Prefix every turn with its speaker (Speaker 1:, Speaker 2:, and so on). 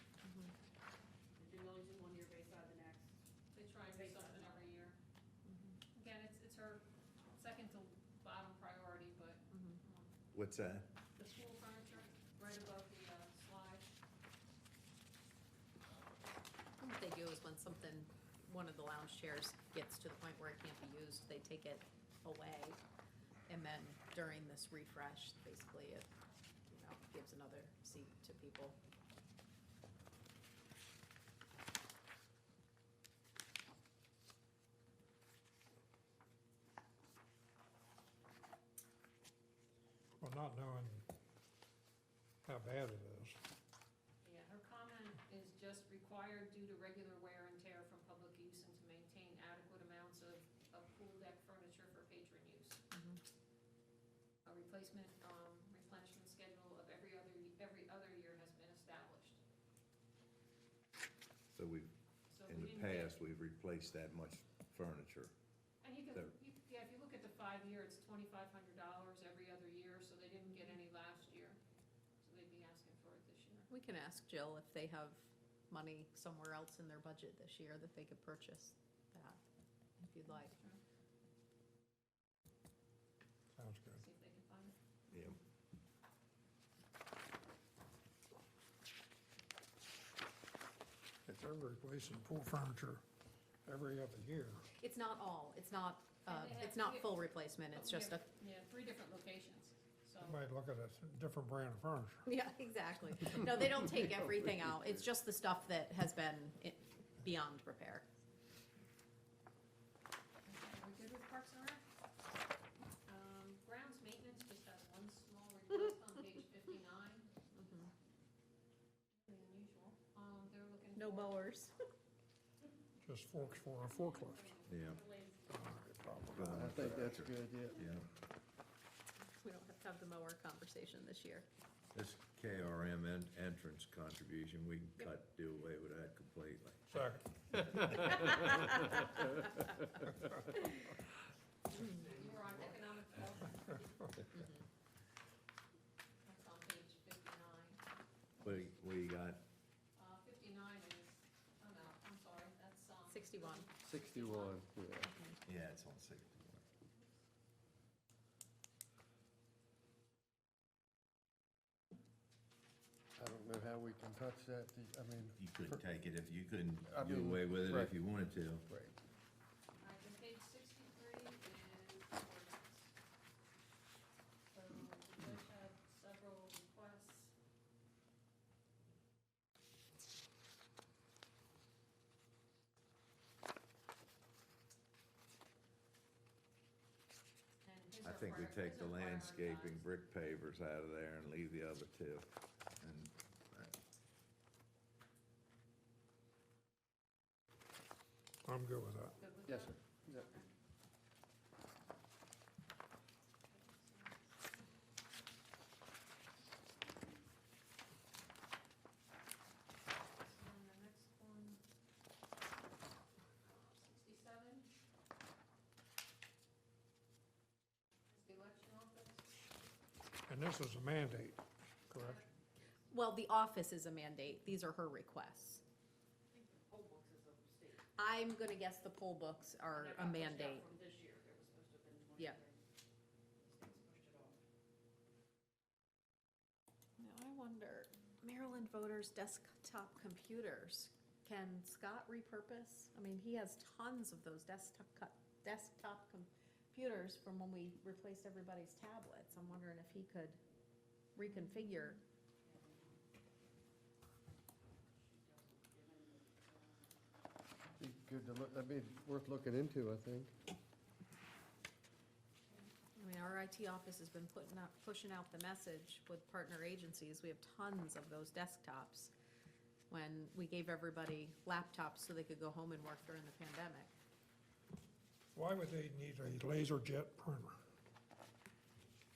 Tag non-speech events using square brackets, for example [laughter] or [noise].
Speaker 1: If you only do one year based on the next.
Speaker 2: They try and do something every year. Again, it's, it's her second to bottom priority, but um,
Speaker 3: What's that?
Speaker 2: the school furniture, right above the uh, slide.
Speaker 4: What they do is when something, one of the lounge chairs gets to the point where it can't be used, they take it away. And then during this refresh, basically it, you know, gives another seat to people.
Speaker 5: Well, not knowing how bad it is.
Speaker 2: Yeah, her comment is just required due to regular wear and tear from public use and to maintain adequate amounts of, of pool deck furniture for patron use. A replacement, um, replenishment schedule of every other, every other year has been established.
Speaker 3: So we've,
Speaker 2: So
Speaker 3: in
Speaker 2: we didn't
Speaker 3: the
Speaker 2: get-
Speaker 3: past, we've replaced that much furniture.
Speaker 2: And you can,
Speaker 3: There.
Speaker 2: you- yeah, if you look at the five-year, it's twenty-five hundred dollars every other year, so they didn't get any last year. So they'd be asking for it this year.
Speaker 4: We can ask Jill if they have money somewhere else in their budget this year that they could purchase that, if you'd like.
Speaker 5: Sounds good.
Speaker 2: See if they can find it.
Speaker 3: Yeah.
Speaker 5: If they're replacing pool furniture every other year,
Speaker 4: It's not all, it's not, uh,
Speaker 2: And they have-
Speaker 4: it's not full replacement, it's
Speaker 2: But we
Speaker 4: just a,
Speaker 2: have- Yeah, three different locations, so.
Speaker 5: you might look at a different brand of furniture.
Speaker 4: [laughs] yeah, exactly. No, they don't take everything out, it's just the stuff that has been i- beyond repair.
Speaker 2: Okay, Are we good with Parks and Rec? Um, grounds maintenance just has one small request on page fifty-nine.
Speaker 4: Mm-hmm.
Speaker 2: Pretty unusual. Um, they're looking.
Speaker 4: No
Speaker 2: for-
Speaker 4: mowers. [laughs]
Speaker 5: Just forks for a forklift.
Speaker 3: Yeah.
Speaker 6: I think that's a good idea.
Speaker 3: Yeah.
Speaker 4: We don't have to have the mower conversation this year.
Speaker 3: This KRM en- entrance contribution, we can cut, do away with that completely.
Speaker 5: Second.
Speaker 2: You were on economic development. That's on page fifty-nine.
Speaker 3: What, do you- what do you got?
Speaker 2: Uh, fifty-nine is, oh no, I'm sorry, that's, um.
Speaker 4: 61.
Speaker 6: Sixty-one, yeah.
Speaker 3: Yeah, it's on sixty-one.
Speaker 6: I don't know how we can touch that, the- I mean.
Speaker 3: You couldn't take it if, you couldn't
Speaker 6: I
Speaker 3: do
Speaker 6: mean,
Speaker 3: away with it if
Speaker 6: right.
Speaker 3: you wanted to.
Speaker 6: Right.
Speaker 2: All right, then Uh, page sixty-three is ordinance. So the judge had several requests. And his
Speaker 3: I think we
Speaker 2: require-
Speaker 3: take
Speaker 2: his
Speaker 3: the
Speaker 2: are prioritized.
Speaker 3: landscaping, brick pavers out of there and leave the other two. And uh,
Speaker 5: I'm good with that.
Speaker 2: Good with
Speaker 6: Yes,
Speaker 2: that?
Speaker 6: sir. Yep.
Speaker 2: And the next one, sixty-seven. Is the election office,
Speaker 5: And this is a mandate, correct?
Speaker 4: Well, the office is a mandate, these are her requests.
Speaker 1: I think the whole books is of the state.
Speaker 4: I'm gonna guess the poll books
Speaker 1: And
Speaker 4: are
Speaker 1: that
Speaker 4: a
Speaker 1: got pushed out
Speaker 4: mandate.
Speaker 1: From this year, it was supposed to have been twenty.
Speaker 4: Yeah.
Speaker 1: States pushed it off.
Speaker 4: Now, I wonder, Maryland voters' desktop computers, can Scott repurpose? I mean, he has tons of those desktop, co- desktop computers from when we replaced everybody's tablets. I'm wondering if he could reconfigure.
Speaker 1: She doesn't give any, uh,
Speaker 6: Be Good to look, that'd be worth looking into, I think.
Speaker 4: I mean, our IT office has been putting out, pushing out the message with partner agencies. We have tons of those desktops. When we gave everybody laptops so they could go home and work during the pandemic.
Speaker 5: Why would they need a laser jet printer?